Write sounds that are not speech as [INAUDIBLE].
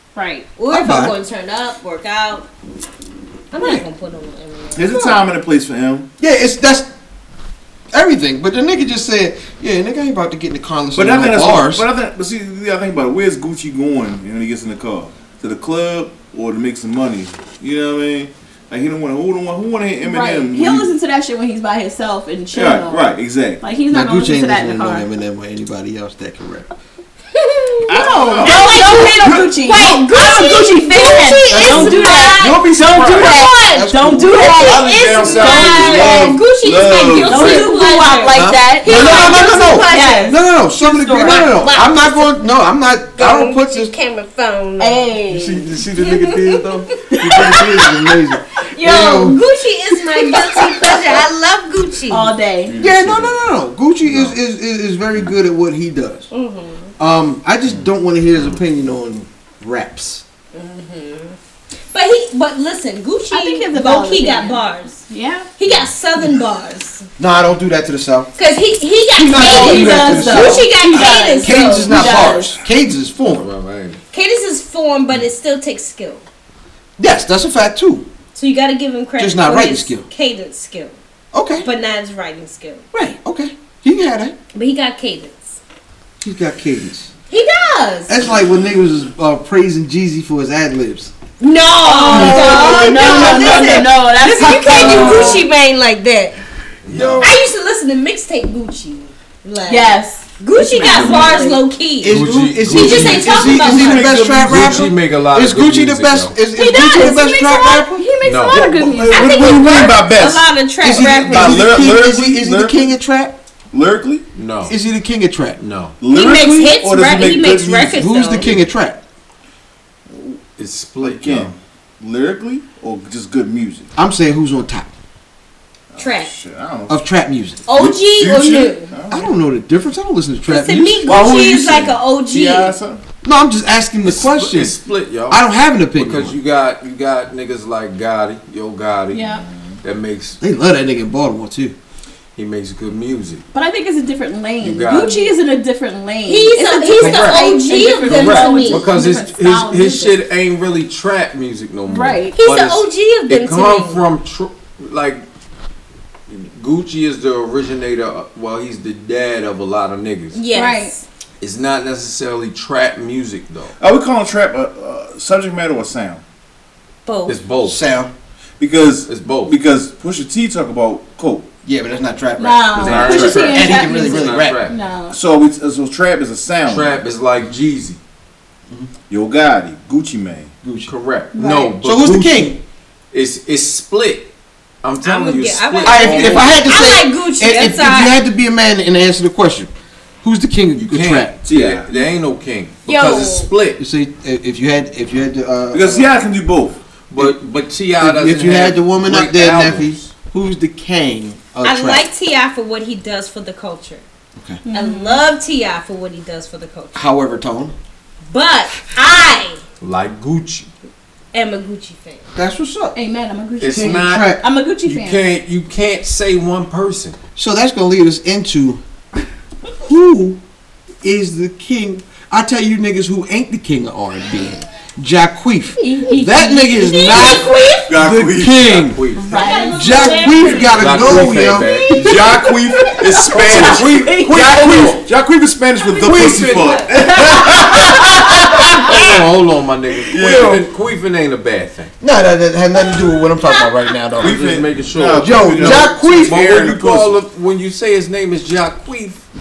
Right. Or if Okay. I'm going to turn up, work out, I'm not gonna put on Eminem. There's a time and a place for him, Yeah, it's that's everything. But the nigga just said, yeah, nigga ain't about to get in the car and listen but to I no think that's bars. but I think but see the other thing about it, where's Gucci going when he gets in the car to the club or to make some money? You know what I mean? Like he don't want to who don't want who want to hear Eminem? right. when He'll you- listen to that shit when he's by himself and chill. Yeah, right, exactly. Like he's Now, not gonna Gucci listen ain't to that in listening the to car. Eminem or anybody else that can rap. I don't know. Don't hate on Gucci. Wait, I'm a Gucci fan. Gucci is Don't do that. not. Don't be surprised. Don't do that. That's Don't do I that. was down It's south. not. Love, Gucci is my love. Don't guilty do blue out pleasure. like Huh? that. No, no, no, no, no. Yes. No, no, no. Some of the, no, True no, story. no. I'm not going. No, I'm not. I don't put Get your this. camera phone. Hey. Did see the nigga did though? The nigga did is [LAUGHS] amazing. Oh. Yo, Gucci is my guilty pleasure. I love Gucci. All day. Yeah, no, no, no, no. Gucci is, is is is very good at what he does. Mm-hmm. Um, I just don't want to hear his opinion on raps. But he, but listen, Gucci, I think he has a low key valid got opinion. bars. Yeah. He got southern bars. No, I don't do that to the south. Cause he he got He not He doing cadence. that to does the though. south. Gucci got cadence. Cadence though. is not He bars. does. Cadence is form. Well, hey, Cadence is form, but it still takes skill. Yes, that's a fact too. So you got to give him credit. Just not for writing his skill. Cadence skill, Okay, but not his writing skill. right. Okay, he can have that. But he got cadence. He's got cadence. He does. That's like when niggas was uh, praising Jeezy for his ad libs. no, no, no, Oh, Oh, no, no, listen. no, no, that's- listen, you can't do Gucci Mane like that. Yo. I used to listen to mixtape Gucci. Like, Yes. Gucci got bars low key. Is, Gucci- is Gucci- he, We just ain't is talking he, about is he that. the best trap Gucci rapper? make a lot Is of good Gucci the music, best? though. Is, is He does. Gucci the best he, makes trap a lot, rapper? he he makes No. a lot of good music. What, what do you mean by A best? lot of uh, Is trap he, By rappers. is, he the lyri- king, is, lyrically, he, is he the lyric- king of trap? Lyrically? No, Is he the king of trap? no, He makes Lyrically, hits. or does Right? he make He makes good music? records. Who's though. the king of trap? it's split. Again, lyrically or just good music? I'm saying who's on top Trap. Shit, I don't know. of trap music. OG or Future? new? I I don't know the difference. I don't listen to trap To music. me, Why would Gucci you is say like an that? T.I. or OG. something? No, I'm just asking the It's split- question. It's split, y'all. I don't have an opinion. because on you it. got you got niggas like Gotti, Yo Gotti. That makes they love that nigga in Baltimore too. he makes good music. But I think it's a different lane. You got it. Gucci is in a different lane. He's It's a- he's the different OG type and of different them to sound. me. Because his Different his, style his music. shit ain't really trap music no more. Right. He's But the it's- OG of them to It come me. from tr- like Gucci is the originator. Well, he's the dad of a lot of niggas. Yes. It's not necessarily trap music though. I would call Oh, trap a, a subject matter or sound It's Both. both. Sound. because It's both. because Pusha T talk about coke. Yeah, but that's not trap rap. No. Right. Pusha T And Right. ain't he trap can really, music. really It's not rap. trap. No. So it's so trap is a sound. Trap is like Jeezy. Yo Gotti, Gucci Mane. Uh-huh. Correct. No. But So who's the Gucci- king? It's it's split. I'm telling I'ma you, get- it's I split. like- All right, if, if I had to I say, like Gucci, if- if, that's if all you right. had to be a man and answer the question, who's the king of you the trap? can't. See, there, there ain't no king because Yo. it's You split. see, if if you had, if you had to, uh, Because T.I. can do both. But but Ti if, doesn't. if you had have the woman up great there, Neffy, albums. who's the king of I trap? like Ti for what he does for the culture. Okay. I love Ti for what he does for the culture. However, tone. But I like Gucci. am a Gucci fan. That's what's up. Amen. I'm a Gucci It's fan. not- Trap. I'm a Gucci You fan. can't you can't say one person. So that's gonna lead us into who is the king. I tell you niggas who ain't the king of R and B. Jacqueef. That nigga is not the Jacqueef. king. Wait, Jacqueef gotta go, Jacqueef yo. ain't bad. Jacqueef is Spanish. Jacqueef. Jacqueef is Spanish with the pussy fuck. Hold on, hold on, my nigga. Yeah. Queefing, queefing ain't a bad thing. No, that, that had nothing to do with what I'm talking about right now, though. I'm just making sure. Nah, Yo, Queef is- But Jacqueef. when Aaron you the call him, when you say his name is Jacqueef,